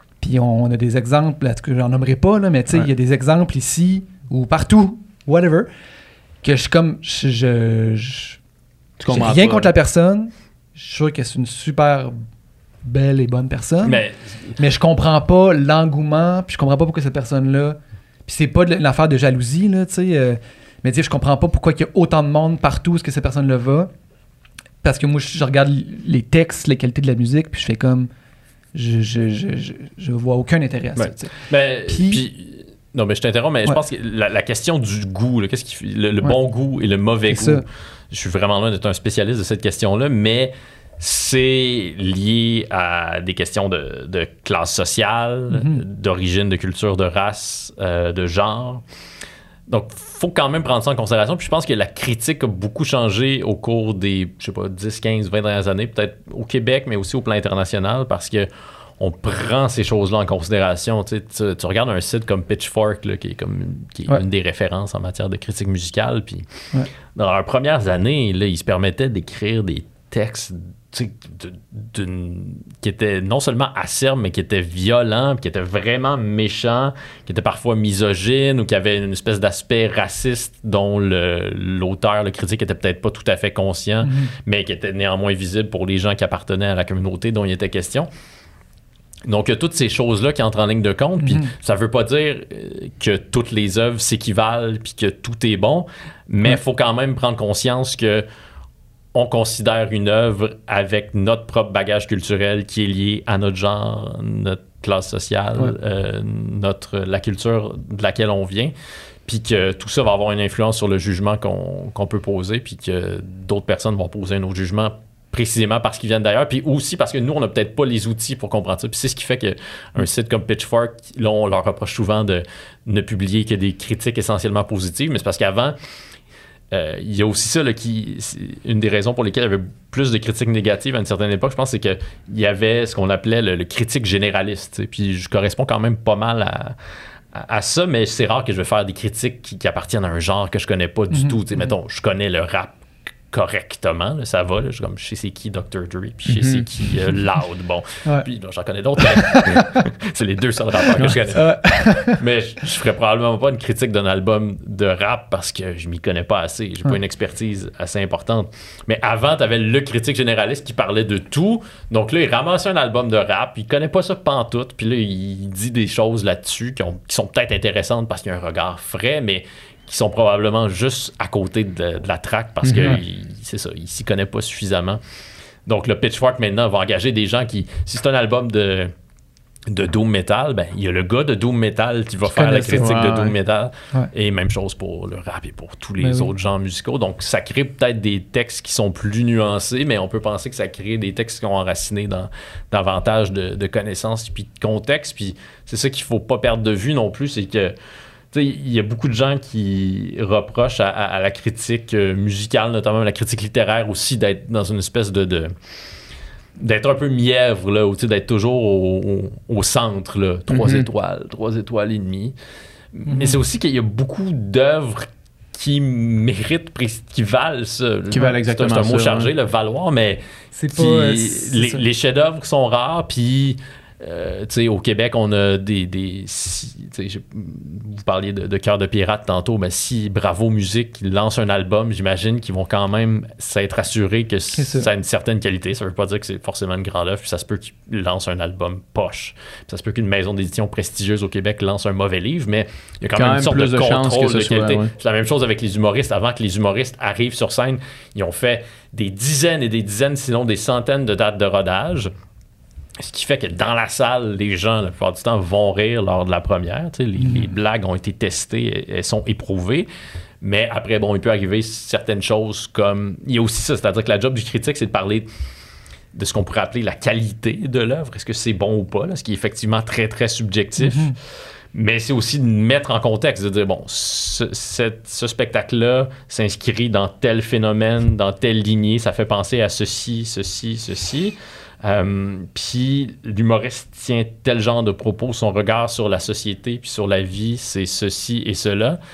Puis on a des exemples, que j'en nommerai pas, là, mais tu sais, il y a des exemples ici ou partout, whatever, que je suis comme, je, je, je- Tu comprends rien pas. contre la personne. Je suis sûr que c'est une super belle et bonne personne. Mais Mais je comprends pas l'engouement, puis je comprends pas pourquoi cette personne-là. Puis c'est pas de l'affaire de jalousie, là, tu sais. euh, mais tu sais, je comprends pas pourquoi il y a autant de monde partout où ce que cette personne-là va. Parce que moi, je, je regarde les textes, les qualités de la musique, puis je fais comme. Je, je, je, je, vois aucun intérêt à ça, Puis- puis- non, mais je t'interromps, mais je pense que la, la question du goût, qu'est-ce qui le, le Ouais. bon goût et le mauvais goût, ça. je suis vraiment loin d'être un spécialiste de cette question-là, mais c'est lié à des questions de, de classe sociale, Mhm. d'origine, de culture, de race, euh, de genre. Donc, faut quand même prendre ça en considération. Puis je pense que la critique a beaucoup changé au cours des, je sais pas, 10, 15, 20 dernières années, peut-être au Québec, mais aussi au plan international, parce que on prend ces choses-là en considération. Tu, sais, tu- tu regardes un site comme Pitchfork, là, qui est, comme, qui est Ouais. une des références en matière de critique musicale, puis Ouais. dans leurs premières années, là, ils se permettaient d'écrire des textes qui étaient non seulement acerbes, mais qui étaient violents, puis qui étaient vraiment méchants, qui étaient parfois misogynes ou qui avaient une espèce d'aspect raciste dont l'auteur, le, critique était peut-être pas tout à fait conscient, Mhm. mais qui était néanmoins visible pour les gens qui appartenaient à la communauté dont il était question. Donc, il y a toutes ces choses-là qui entrent en ligne de compte. Puis, Mhm. ça veut pas dire euh, que toutes les œuvres s'équivalent puis que tout est bon, mais il faut quand même prendre conscience que on considère une œuvre avec notre propre bagage culturel qui est lié à notre genre, notre classe sociale, Ouais. euh, notre, la culture de laquelle on vient, puis que tout ça va avoir une influence sur le jugement qu'on qu'on peut poser, puis que d'autres personnes vont poser un autre jugement précisément parce qu'ils viennent d'ailleurs, puis aussi parce que nous, on n'a peut-être pas les outils pour comprendre ça. Puis c'est ce qui fait qu'un site comme Pitchfork, là, on leur reproche souvent de ne publier que des critiques essentiellement positives, mais c'est parce qu'avant, euh, il y a aussi ça là, qui une des raisons pour lesquelles il y avait plus de critiques négatives à une certaine époque je pense c'est qu'il y avait ce qu'on appelait le, le critique généraliste puis je correspond quand même pas mal à, à, à ça mais c'est rare que je vais faire des critiques qui, qui appartiennent à un genre que je connais pas du Mhm, tout mhm. mettons je connais le rap correctement là, ça va là, je, comme je sais c'est qui Dr. Dre puis je sais c'est Mhm. qui euh, Loud bon Ouais. puis j'en connais d'autres mais c'est les deux seuls rappeurs que je connais mais je, je ferais probablement pas une critique d'un album de rap parce que je m'y connais pas assez. J'ai pas Ouais. une expertise assez importante. Mais avant, t'avais le critique généraliste qui parlait de tout. Donc là, il ramasse un album de rap, il connaît pas ça pantoute, puis là, il dit des choses là-dessus qui, ont- qui sont peut-être intéressantes parce qu'il y a un regard frais, mais qui sont probablement juste à côté de, de la track parce que Mhm. c'est ça, il s'y connaît pas suffisamment. Donc le Pitchfork maintenant va engager des gens qui, si c'est un album de de Doom Metal, ben il y a le gars de Doom Metal qui va faire la critique de Doom ouais. Metal Ouais. et même chose pour le rap et pour tous les Ben oui. autres genres musicaux. Donc ça crée peut-être des textes qui sont plus nuancés, mais on peut penser que ça crée des textes qui sont enracinés dans davantage de, de connaissances puis de contexte. Puis c'est ça qu'il faut pas perdre de vue non plus, c'est que il y a beaucoup de gens qui reprochent à, à- à la critique euh, musicale, notamment la critique littéraire aussi, d'être dans une espèce de, de- d'être un peu mièvre, là, ou d'être toujours au, au- au centre, là, trois Mhm. étoiles, trois étoiles et demie. Mais c'est aussi qu'il y a beaucoup d'œuvres qui méritent, qui valent ça. Qui valent exactement C'est un mot ça, chargé, ouais. le valoir, mais C'est qui- pas. euh, les chefs-d'œuvre sont rares, puis euh, au Québec, on a des. si- vous parliez de, de Cœur de Pirate tantôt, mais si Bravo Musique lance un album, j'imagine qu'ils vont quand même s'être assurés que C'est ça. a une certaine qualité. Ça veut pas dire que c'est forcément une grande œuvre, puis ça se peut qu'ils lancent un album poche. Puis ça se peut qu'une maison d'édition prestigieuse au Québec lance un mauvais livre, mais il y a quand, Quand même même une sorte de, contrôle de qualité. ouais. C'est la même chose avec les humoristes. Avant que les humoristes arrivent sur scène, ils ont fait des dizaines et des dizaines, sinon des centaines de dates de rodage. Ce qui fait que dans la salle, les gens, la plupart du temps, vont rire lors de la première. Les, les blagues ont été testées, elles sont éprouvées. Mais après, bon, il peut arriver certaines choses comme. Il y a aussi ça, c'est-à-dire que la job du critique, c'est de parler de ce qu'on pourrait appeler la qualité de l'œuvre. Est-ce que c'est bon ou pas? Là, ce qui est effectivement très, très subjectif. Mais c'est aussi de mettre en contexte, de dire, bon, ce, ce spectacle-là s'inscrit dans tel phénomène, dans telle lignée, ça fait penser à ceci, ceci, ceci. Euh, puis l'humoriste tient tel genre de propos, son regard sur la société, puis sur la vie, c'est ceci et cela.